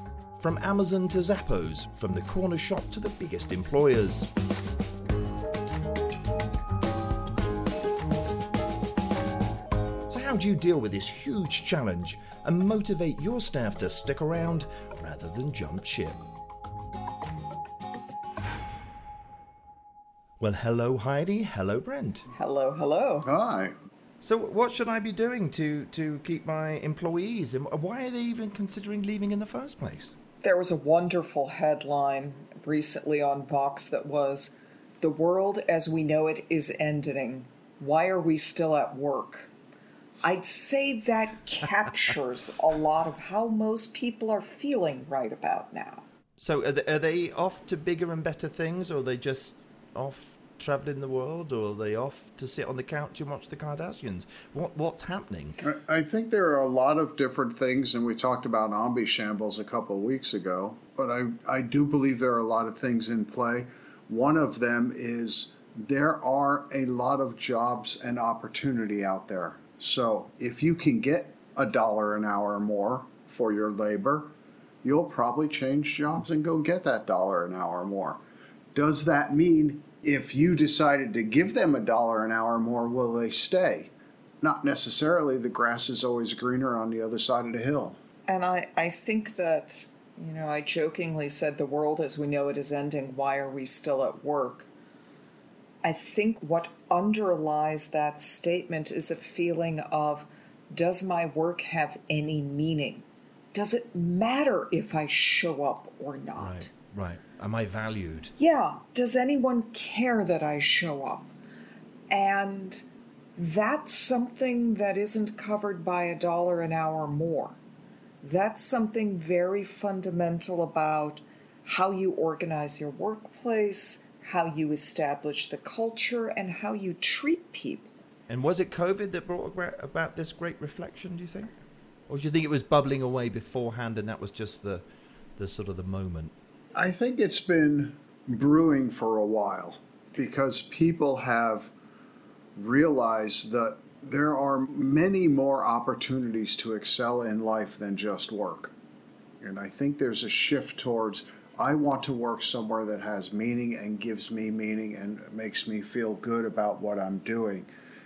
From Amazon to Zappos, from the corner shop to the biggest employers. So, how do you deal with this huge challenge and motivate your staff to stick around rather than jump ship? Well, hello, Heidi. Hello, Brent. Hello, hello. Hi. So, what should I be doing to, to keep my employees? And why are they even considering leaving in the first place? There was a wonderful headline recently on Vox that was The world as we know it is ending. Why are we still at work? I'd say that captures a lot of how most people are feeling right about now. So, are they, are they off to bigger and better things, or are they just off traveling the world, or are they off to sit on the couch and watch the Kardashians? What What's happening? I- think there are a lot of different things, and we talked about Omni Shambles a couple of weeks ago, but I, I do believe there are a lot of things in play. One of them is there are a lot of jobs and opportunity out there. So if you can get a dollar an hour more for your labor, you'll probably change jobs and go get that dollar an hour more. Does that mean if you decided to give them a dollar an hour more, will they stay? Not necessarily. The grass is always greener on the other side of the hill. And I, I think that, you know, I jokingly said the world as we know it is ending. Why are we still at work? I think what underlies that statement is a feeling of does my work have any meaning? Does it matter if I show up or not? Right, right. Am I valued? Yeah, does anyone care that I show up? And that's something that isn't covered by a dollar an hour more. That's something very fundamental about how you organize your workplace, how you establish the culture, and how you treat people. And was it COVID that brought about this great reflection? Do you think, or do you think it was bubbling away beforehand, and that was just the, the sort of the moment? I think it's been brewing for a while because people have realized that there are many more opportunities to excel in life than just work. And I think there's a shift towards I want to work somewhere that has meaning and gives me meaning and makes me feel good about what I'm doing.